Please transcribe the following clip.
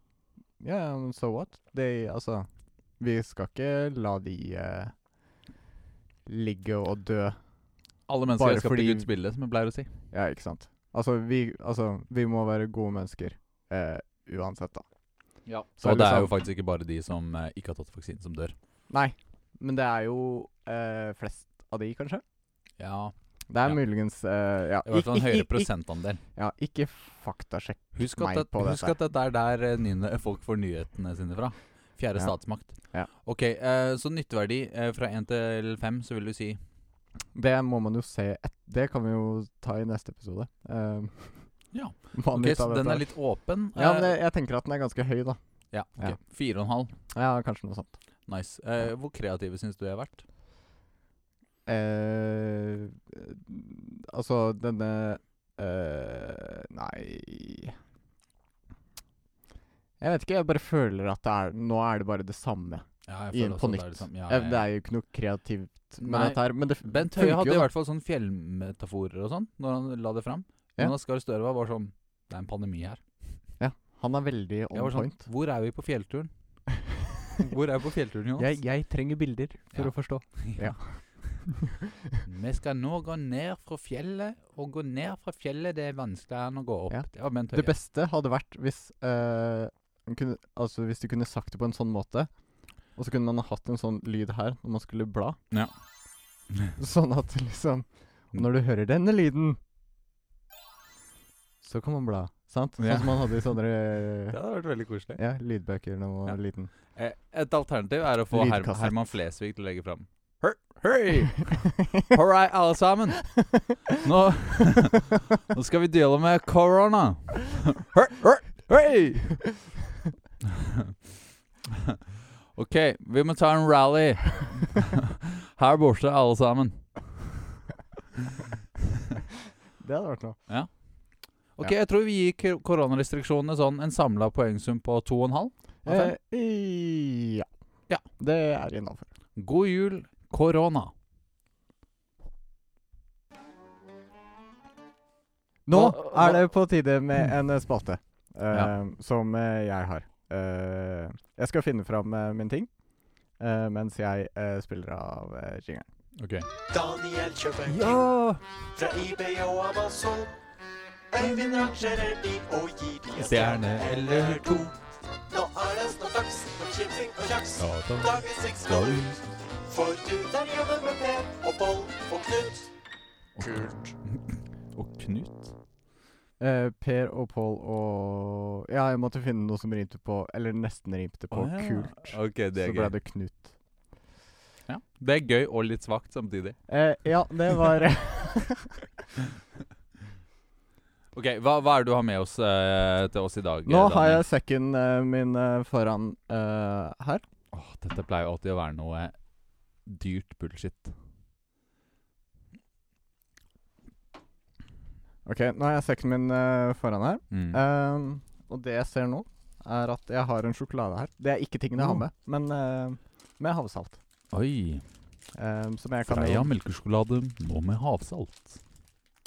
Ja, ja, men so what? De Altså Vi skal ikke la de eh, ligge og dø. alle mennesker bare er skapt i fordi- Guds bilde, som jeg pleier å si. Ja, ikke sant? Altså, vi, altså, vi må være gode mennesker. Eh, uansett, da. Så og det er jo liksom- faktisk ikke bare de som eh, ikke har tatt vaksinen, som dør. Nei, men det er jo eh, flest av de, kanskje? Ja, Det er Ja. muligens eh, ja. I hvert fall en Ikke- høyere ikke- ikke- prosentandel. Ja, ikke faktasjekk. Husk meg at, det, på husk dette. at dette er der eh, nyne- folk får nyhetene sine fra. Fjerde Ja. statsmakt. Ja. Ok, eh, Så nytteverdi eh, fra én til fem, så vil du si Det må man jo se et Det kan vi jo ta i neste episode. Eh, Ja. hva man Ok, ut av så den dette er litt åpen. Ja, men eh, jeg, jeg tenker at den er ganske høy, da. Ja, ok. Ja. Fire og en halv. Ja, kanskje noe sånt. Nice. Eh, hvor kreative syns du jeg har vært? Eh, altså, denne eh, Nei Jeg vet ikke, jeg bare føler at det er Nå er det bare det samme. Ja, I- på nytt. Det er, liksom, ja, Eh, ja, Det ja. er jo ikke noe kreativt med Nei, dette her. Men det f- Bent funker Høie jo, hadde da. i hvert fall sånn fjellmetaforer og sånn når han la det fram. Ja. Jonas Gahr Støre var bare sånn Det er en pandemi her. Han er veldig on Jeg var sånn, point. hvor er vi på fjellturen? Hvor er vi på fjellturen, Jonas? Jeg, jeg trenger bilder for Ja. å forstå. Ja. Vi skal nå gå ned fra fjellet, og gå ned fra fjellet det er vanskeligere enn å gå opp. Ja. Det var Bent Det Høie. beste hadde vært hvis eh, man kunne, Altså hvis du kunne sagt det på en sånn måte, og så kunne man ha hatt en sånn lyd her når man skulle bla. Ja. Mm. sånn at liksom Når du hører denne lyden, så kan man bla. Sant? Sånn Ja. som man hadde i sånne Det hadde vært veldig koselig. ja, lydbøker da man var Ja. liten. Eh, Et alternativ er å få Her Lydkassett. Herman Flesvig til å legge fram Hør- Hei! All right, alle sammen. Nå, nå skal vi deale med korona. Hør, hør, Hei! OK, vi må ta en rally her borte, alle sammen. Det hadde vært noe. OK, jeg tror vi gir kor- koronarestriksjonene sånn en samla poengsum på 2,5. Av fem. Eh, i- ja. Ja. Det er innafor. God jul, korona. Nå Hva- er hva- det på tide med en eh, spalte eh, Ja. som eh, jeg har. Eh, jeg skal finne fram eh, min ting eh, mens jeg eh, spiller av eh, jingeren. OK. Daniel kjøper ting fra eBay og Amazon. Øyvind rangerer de og gir de en Stjerne eller to. Nå er det snart for chipsing og kjaks. Ja, da. Dagens seks skal ut. For du der hjemme med Per og Boll og Knut. Kult. Og Knut. Eh, per og Pål og Ja, jeg måtte finne noe som rimte på Eller nesten rimte på Å, ja. kult. Ok, det Så er ble gøy. det Knut. Ja. Det er gøy og litt svakt samtidig. Eh, ja, det var Ok, hva, hva er det du har med oss eh, til oss i dag? Nå har jeg sekken eh, min eh, foran eh, her. Åh, Dette pleier jo alltid å være noe dyrt bullshit. OK, nå har jeg sekken min eh, foran her. Mm. Um, Og det jeg ser nå, er at jeg har en sjokolade her. Det er ikke tingene jeg har Mm. med, men eh, med havsalt. Oi. Eh, som jeg kan Freia jo, melkesjokolade, nå med havsalt.